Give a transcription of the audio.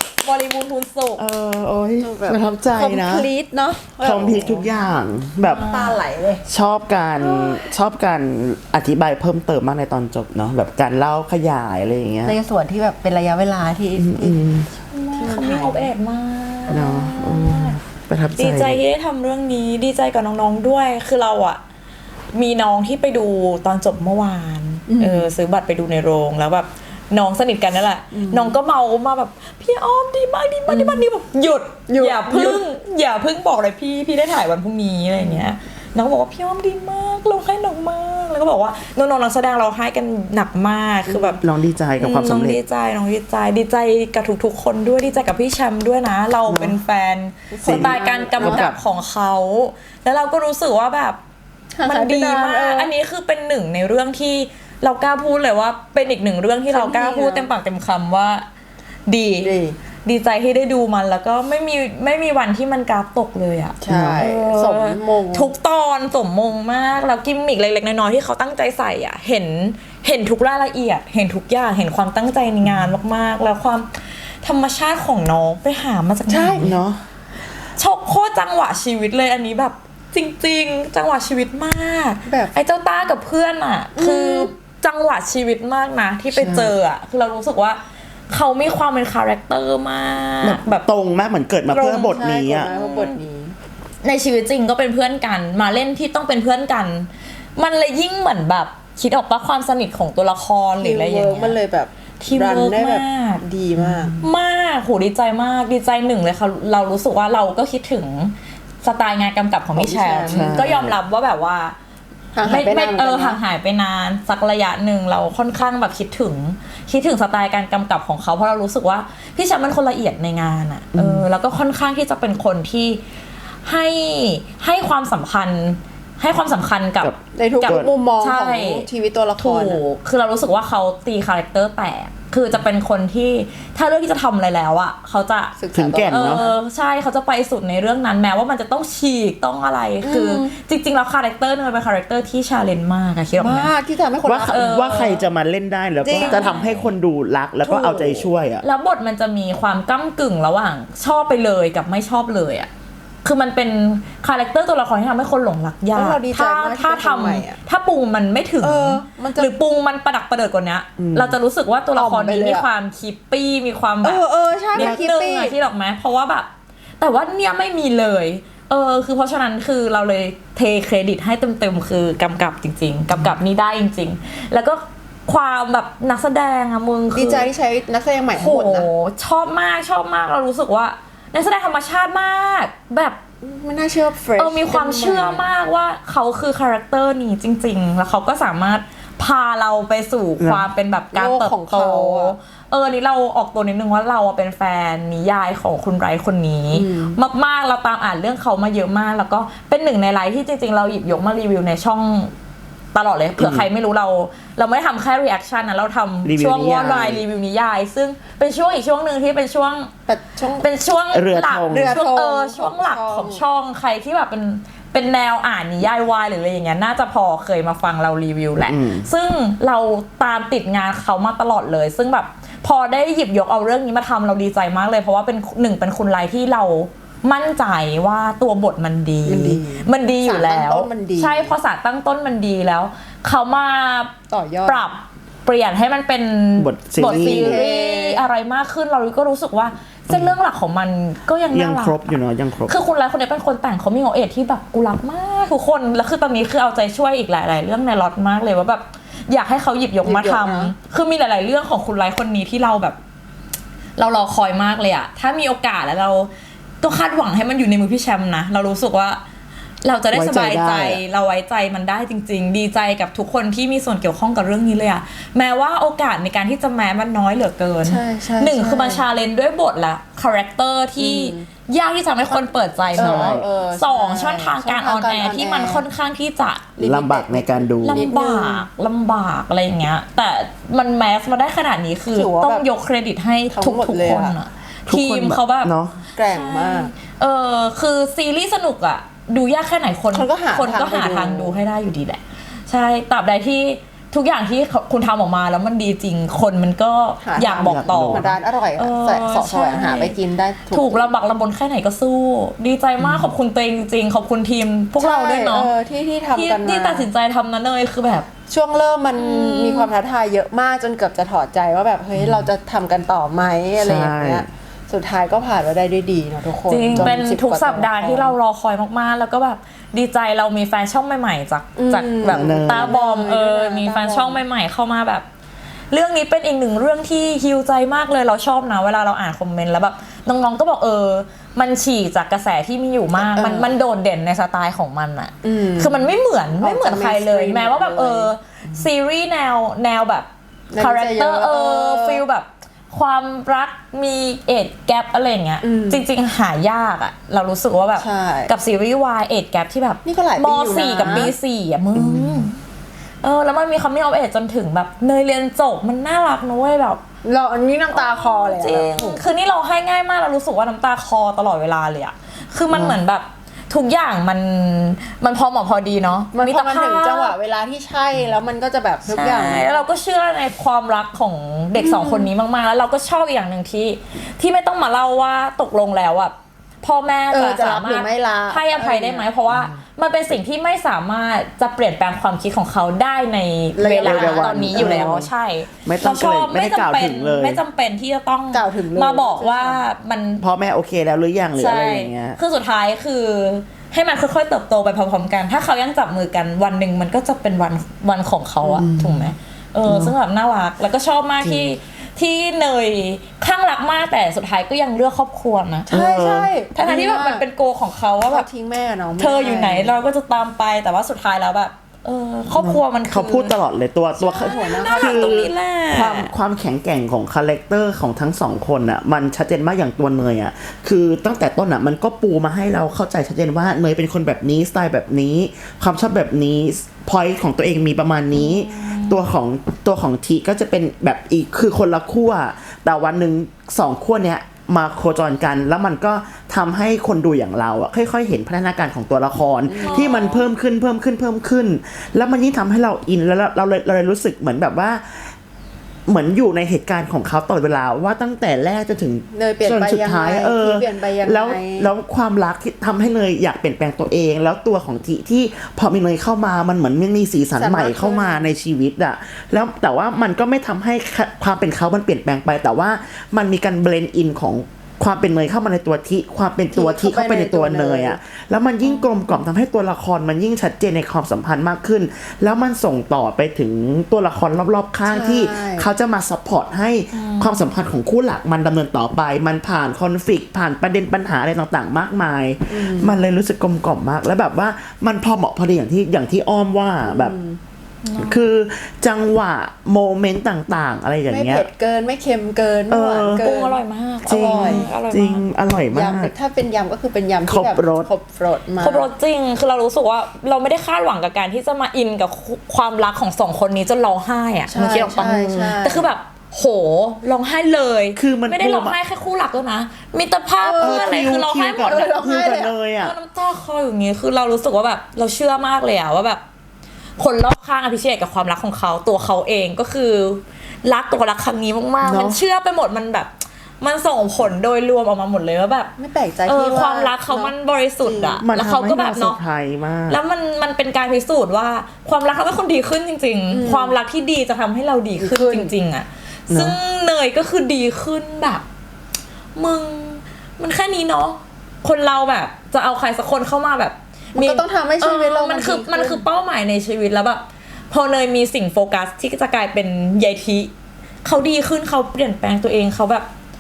บริบูรณ์พูนสุขเออโอ้ยแบบประทับใจนะ complete เนาะคอมพิวทุกอย่างแบบตาไหลเลย ชอบการชอบการอธิบายเพิ่มเติมมากในตอนจบเนาะแบบการเล่าขยายอะไรอย่างเงี้ยในส่วนที่แบบเป็นระยะเวลาที่เขามีออฟเอ็ดมากเนาะอืมประทับใจดีใจที่ได้ทำเรื่องนี้ดีใจกับน้องๆด้วยคือเราอะมีน้องที่ไปดูตอนจบเมื่อวานเออซื้อบัตรไปดูในโรงแล้วแบบ น้องสนิทกันนั่นแหละ น้องก็เมามาแบบ พี่อ้อมดีมากดีมากดีมากดีแบบหยุดหยุดอย่าพึ่ง อย่าพึ่งบอกเลยพี่พี่ได้ถ่ายวันพรุ่งนี้อะไรอย่างเงี้ยน้องก็บอกว่าพี่อ้อมดีมากเราให้หนักมาก แล้วก็บอกว่าน้องๆนักแสดงเราให้กันหนักมากคือแบบน้องดีใจกับความน้สำองเร็ดีจใจน้องดีใจดีใจกับทุกๆ คนด้วยดีใจกับพี่แชมป์ด้วยนะ เราเป็นแฟนสไตล์การกำกับของเขา แล้วเราก็รู้สึกว่าแบบมันดีมาก อันนี้คือเป็นหนึ่งในเรื่องที่ เรากล้าพูดเลยว่าเป็นอีกหนึ่งเรื่องที่เรากล้าพูดเต็มปากเต็มคำว่าดีดี ดีใจที่ได้ดูมันแล้วก็ไม่มีไม่มีวันที่มันกราฟตกเลยอะใช่เออสมมงทุกตอนสมมงมากแล้วกิมมิกเล็กๆน้อยๆที่เขาตั้งใจใส่อะ เห็นเห็นทุกรายละเอียด เห็นทุกอย่างเห็นความตั้งใจในงานมากๆ แล้วความธรรมชาติของน้องไปหามาจากไหนใช่เนาะชกโคตรจังหวะชีวิตเลยอันนี้แบบจริง ๆ จังหวะชีวิตมาก แบบไอ้เจ้าต้ากับเพื่อนอะ คือ จังหวะชีวิตมากนะ ที่ไปเจออะคือเรารู้สึกว่าเขามีความเป็นคาแรคเตอร์มากแบบแบบตรงมากเหมือนเกิดมาเพื่อบทนี้อะใช่กฎหมายว่าบทนี้ ในชีวิตจริงก็เป็นเพื่อนกัน มาเล่นที่ต้องเป็นเพื่อนกัน มันเลยยิ่งเหมือนแบบคิดออกปะความสนิทของตัวละครหรืออะไรอย่างทีมเวิร์กมันเงี้ยเลยแบบทีมรันเวิร์กได้แบบมากดีมาก มากโหดีใจมากดีใจหนึ่งเลยค่ะเรารู้สึกว่าเราก็คิดถึงสไตล์งานกำกับของพี่แชมป์ของพี่แชมป์ก็ยอมรับว่าแบบว่า ห่างหายไปไม่นานเออหมืนกันนะ ห่างหายไปนานสักระยะหนึ่งเราค่อนข้างแบบคิดถึง คิดถึงสไตล์การกำกับของเขาเพราะเรารู้สึกว่าพี่แชมป์มันคนละเอียดในงานอะเออแล้วก็ค่อนข้างที่จะเป็นคนที่ให้ให้ความสำคัญ ให้ความสำคัญกับกับ ในทุกกับมุมมองใช่ ของชีวิตตัวละคถูรกอะคือเรารู้สึกว่าเขาตีคาแรคเตอร์แตกคือจะเป็นคนที่ถ้าเรื่องที่จะทำอะไรแล้วอะเขาจะ ศึกษาถึงแก่นเอเนอะอใช่เขาจะไปสุดในเรื่องนั้นแม้ว่ามันจะต้องฉีกต้องอะไรคืออจริง ๆ แล้วคาแรคเตอร์เนี่ยมันเป็นคาแรคเตอร์ที่ชาเลนจ์มากอะคิดออกไหม มากที่ทำให้คนว่ารัก เออ ว่าใครจะมาเล่นได้แล้วจริก็ง จะทำให้คนดูรักแล้วก็เอาใจช่วยอะ แล้วบทมันจะมีความก้ากึ่งระหว่างชอบไปเลยกับไม่ชอบเลยอะ คือมันเป็นคาแรคเตอร์ตัวละครที่ทำให้คนหลงรักยาแล้วกเราดีใจถ้ามากที่ถ้าเป็นทคนใหม่อะำถ้าปรุงมันไม่ถึง เออมันจะหรือปรุงมันประดักประเดิดกว่านี้เราจะรู้สึกว่าตัวละครอ่อมไปนี้เลยมีอะความคิปปี้มีความแบเอบ อเออใช่นิมันดคิดนึงปี้ อะที่ดอกไหมเพราะว่าแบบ แต่ว่าเนี่ยไม่มีเลย เออ คือเพราะฉะนั้นคือเราเลยเทเครดิตให้เต็มๆคือกำกับจริง ๆกำกับนี่ได้จริง ๆ แล้วก็ความแบบนักแสดงอะมึงคือดีใจที่ใช้นักแสดงใหม่ทั้โหงหมดนะ ชอบมากชอบมากเรารู้สึกว่า นักแสดงธรรมชาติมาก แบบไม่น่าเชื่อเฟรชเออมีความเชื่อมากว่าเขาคือคาแรคเตอร์นี้จริง ๆ แล้วเขาก็สามารถพาเราไปสู่ความเป็นแบบการเติบโตเออนี่เราออกตัวนิดนึงว่าเราอะเป็นแฟนนิยายของคุณไรท์คนนี้ มากๆเราตามอ่านเรื่องเขามาเยอะมาก แล้วก็เป็นหนึ่งในไลฟ์ที่จริงๆ เราหยิบยกมารีวิวในช่อง ตลอดเลยเผื่อใครไม่รู้เราเราไม่ได้ทำแค่รีแอคชั่นนะเราทำรีวิวช่วงนิยาย วอลไลน์รีวิวนิยาย ซึ่งเป็นช่วงอีกช่วงหนึ่งที่เป็นช่วง แต่ช่องเป็นช่วงเรือหลักธง เรือช่วงธงเออช่วงหลักขขอองงช่ช่อองงใครที่แบบเป็นเป็นแนวอ่านนิยายวายหรืออะไรอย่างเงี้ยน่าจะพอเคยมาฟังเรารีวิวแหละ อืม ซึ่งเราตามติดงานเขามาตลอดเลย ซึ่งแบบพอได้หยิบยกเอาเรื่องนี้มาทำเราดีใจมากเลย เพราะว่าเป็นหนึ่งเป็นคุณไลที่เรา มั่นใจว่าตัวบทมันดี มันดีมันดีอยู่แล้ว สารตั้งต้นมันดี ใช่พอสารตั้งต้นมันดีแล้ว เขามาต่อยอด ปรับเปลี่ยนให้มันเป็นบทซีรีส์บทซีรีส์อะไรมากขึ้นเราก็รู้สึกว่าเส้นเรื่องหลักของมันก็ยังยังน่ารัก ครบอยู่เนาะยังครบ คือคุณไรคนนี้เป็นคนแต่งเขามีหัวเอ็ดที่แบบกูรักมากทุกคน แล้วคือตอนนี้คือเอาใจช่วยอีกหลาย ๆ เรื่องในล็อตมากเลยว่าแบบอยากให้เขาหยิบยกมาหยิบยทำกนะ คือมีหลาย ๆ เรื่องของคุณไรคนนี้ที่เราแบบ เรารอคอยมากเลยอะถ้ามีโอกาสแล้วเรา ก็คาดหวังให้มันอยู่ในมือพี่แชมป์นะ เรารู้สึกว่า เราจะได้สบายใจไว้ใจได้อะเราไว้ใจมันได้จริง ๆ ดีใจกับทุกคนที่มีส่วนเกี่ยวข้องกับเรื่องนี้เลยอะแม้ว่าโอกาสในการที่จะแม้มันน้อยเหลือเกินใช่ใช่หนึ่งใช่คือมันชาเลนจ์ด้วยบทและคาแรคเตอร์ที่ยากที่จะทำให้คนเปิดใจเออเนาะเออสองใช่ช่องทางการอช่อองนทางแอการร์ที่ on มัน air ค่อนข้างที่จะลำบากในการดูนิดนึงลำบากลำบากอะไรอย่างเงี้ย แต่มันแมสมาได้ขนาดนี้คือถือว่าต้องแบบยกเครดิตให้ทั้ทุงกหมดทุกเลยคนอะอะ ทุกทีคมนแบบเขาแบบเนาะแกร่งมาก เออคือซีรีส์สนุกอะดูยากแค่ไหนคนคนก็หาคนก็ทางไปหาดูทางดูให้ได้อยู่ดีแหละ ใช่ตราบใดที่ทุกอย่างที่คุณทำออกมาแล้วมันดีจริงคนมันก็หาอยากบอกต่ออยากดูเหมือนร้านอร่อยเออใส่สอดแสวงใช่หาไปกินได้ถูกลำบากลำบนแค่ไหนก็สู้ ดีใจมากขอบคุณตัวเองจริงๆขอบคุณทีมพวกเราด้วยเนาะใช่ออที่ที่ที่ทำกันที่มาตัดสินใจทำนั้นเลยคือแบบ ช่วงเริ่มมันมีความท้าทายเยอะมากจนเกือบจะถอดใจว่าแบบเฮ้ยเราจะทำกันต่อไหมอะไรอย่างเงี้ยใช่ สุดท้ายก็ผ่านมาได้ด้วยดีเนาะทุกคนจริงจเป็น10ทุกว่าสัปดาห์ตัวละคที่เรารอคอยมากๆ แล้วก็แบบดีใจเรามีแฟนช่องใหม่ ๆ จากอืมจากแบบเนยตาบอมเออเนยมีแฟนตาบอมช่องใหม่ ๆ เข้ามาแบบ เรื่องนี้เป็นอีกหนึ่งเรื่องที่ฮิวใจมากเลยเราชอบนะ เวลาเราอ่านคอมเมนต์แล้วแบบน้องๆก็บอกเออ มันฉีกจากกระแสที่มีอยู่มาก มันมันโดดเด่นในสไตล์ของมันอะอืมคือมันไม่เหมือนไม่เหมือนใครเลย mainstream แม้ว่าแบบเออซีรีส์แนวแนวแบบมันจะคาแรคเตอร์เยอะเอเอออฟิลแบบ ความรักมีเอดแกปอะไรอย่างเงี้ย อืมจริง ๆ หายากอะเรารู้สึกว่าแบบ ใช่กับซีรีส์วายเอดแกปที่แบบนี่ก็หลายปีมอยู่นะ สี่กับปีสี่อะมึง เออ แล้วมันมีคำไม่เอาเอดจนถึงแบบ เนยเรียนจบมันน่ารักนะเว้ยแบบ เราอันนี้น้ำตาคอเลยอะจริงคือนี่เราให้ง่ายมากเรารู้สึกว่าน้ำตาคอตลอดเวลาเลยอะคือมันเหมือนแบบ ทุกอย่างมันมันพอเหมาะพอดีเนาะมันพอมันตรภาพถึงจังหวะเวลาที่ใช่แล้วมันก็จะแบบทุกอย่างใช่แล้วเราก็เชื่อในความรักของเด็กสองคนนี้มาก ๆ แล้วเราก็ชอบอีกอย่างหนึ่งที่ที่ไม่ต้องมาเล่าว่าตกลงแล้วอะพ่อแม่เอจะอจะรัสาบหรืมารอถไม่รักให้อภัยได้ไหมเพราะว่า มันเป็นสิ่งที่ไม่สามารถจะเปลี่ยนแปลงความคิดของเขาได้ในเวลาเร็วๆวันตอนนี้อยู่แล้วเออใช่ไม่ต้องเราชอบไม่ได้กล่าวจำเป็นถึงเลย ไม่จำเป็นที่จะต้องกล่าวถึงเลย มาบอกว่ามัน พ่อแม่โอเคแล้วหรือยังหรืออะไรอย่างเงี้ย คือสุดท้ายคือให้มันค่อยๆเติบโตไปพร้อมๆกัน ถ้าเขายังจับมือกันวันหนึ่งมันก็จะเป็นวันวันของเขาอะถูกไหมเออ ซึ่งแบบน่ารัก แล้วก็ชอบมากที่ ที่เนยข้างรักมากแต่สุดท้ายก็ยังเลือกครอบครัวนะใช่ใช่ทั้งๆที่แบบมันเป็นโกของเขาว่าแบว่าบทิ้งแม่เนาะม่เธออยู่ไหนเราก็จะตามไปแต่ว่าสุดท้ายแล้วแบบเออครอบครัวมันคือเขาพูดตลอดเลยตัวตัวใช่หัวหน้าน่ารักตรงนี้แหละความความแข็งแกร่งของคาแรคเตอร์ของทั้งสองคนอะมันชัดเจนมากอย่างตัวเนยอะคือตั้งแต่ต้นอะมันก็ปูมาให้เราเข้าใจชัดเจนว่าเนยเป็นคนแบบนี้สไตล์แบบนี้ ความชอบแบบนี้พอยของตัวเองมีประมาณนี้ ตัวของตัวของทีก็จะเป็นแบบอีกคือคนละขั้ว แต่วันหนึ่งสองขั้วเนี้ยมาโคจรกัน แล้วมันก็ทำให้คนดูอย่างเราอะค่อยๆ เห็นพัฒนาการของตัวละคร ที่มันเพิ่มขึ้นเพิ่มขึ้นเพิ่มขึ้น แล้วมันยิ่งทำให้เราอินแล้วเราเราเลยเราเลยรู้สึกเหมือนแบบว่า เหมือนอยู่ในเหตุการณ์ของเขาตลอดเวลาว่าตั้งแต่แรกจนถึงเนยเปลี่ยนจนไปสุดยังท้ายไงเออ ทีเปลี่ยนไปยังไง แล้วแล้วความรักที่ทำให้เนยอยากเปลี่ยนแปลงตัวเอง แล้วตัวของทีที่พอมีเนยเข้ามามันเหมือนมันมีสีสันสันมากใหม่เข้ามาในชีวิตอะแล้วแต่ว่ามันก็ไม่ทำให้ความเป็นเขามันเปลี่ยนแปลงไป แต่ว่ามันมีการเบลนด์อินของ ความเป็นเนยเข้ามาในตัวที่ความเป็นตัวที่เข้าไปในตัวเนยอะแล้วมันยิ่งกลมกล่อมทำให้ตัวละครมันยิ่งชัดเจนในความสัมพันธ์มากขึ้น แล้วมันส่งต่อไปถึงตัวละครรอบๆข้างที่ใช่เขาจะมาซัพพอร์ตให้ความสัมพันธ์ของคู่หลักมันดำเนินต่อไป มันผ่านคอนฟ lict ผ่านประเด็นปัญหาอะไรต่างๆ มากมาย มันเลยรู้สึกกลมกล่อมมาก แล้วแบบว่ามันพอเหมาะพอดีอย่างที่อย่างที่อ้อมว่าแบบ คือจังหวะโมเมนต์ต่าง ๆ อะไรอย่างไม่เงี้ยเผ็ดเกินไม่เค็มเกินไม่หวานเกิปรุงนอร่อยมากจริงอร่อยอร่อยจริงมากอร่อยมากยำถ้าเป็นยำก็คือเป็นยำครที่บแบบรสครบรสมากครบรสจริง คือเรารู้สึกว่าเราไม่ได้คาดหวังกับการที่จะมาอินกับความรักของสองคนนี้จนร้องไห้อะใช่มึงคิดออกปะใช่ใช่แต่คือแบบโหร้องไห้เลย คือมันไม่ได้ปูมาร้องไห้แค่คู่หลักด้วยนะมิตรภาพเออเพื่อนอะไรคือร้องไห้หมดคิวอะร้องไห้คือเลกับยเนอะยอะน้ำตาคลออย่างงี้คือเรารู้สึกว่าแบบเราเชื่อมากเลยอะว่าแบบ คนรอบข้างอภิเชษกับความรักของเขาตัวเขาเองก็คือรักตัวรักครั้งนี้มากๆ เนอะ มันเชื่อไปหมดมันแบบ มันส่งผลโดยรวมออกมาหมดเลยว่าแบบไม่แปลกใจเออที่ความรักเขามันบริสุทธิ์อะมันแล้วทำเขาให้ก็แบเราบเซอเนาะ ร์ไพรส์มาก แล้วมันมันเป็นการพิสูจน์ว่าความรักทำให้คนดีขึ้นจริง ๆ ความรักที่ดีจะทำให้เราดีขึ้นจริง ๆอะซึ่งเนยก็คือดีขึ้นแบบ มึง มันแค่นี้เนาะคนเราแบบ จะเอาใครสักคนเข้ามาแบบ มันก็ต้องทำให้ชีวิตเราออมันคือดีขึ้นมันคือเป้าหมายในชีวิตแล้วแบบพอเนยมีสิ่งโฟกัสที่จะกลายเป็นยายทิเขาดีขึ้นเขาเปลี่ยนแปลงตัวเองเขาแบบ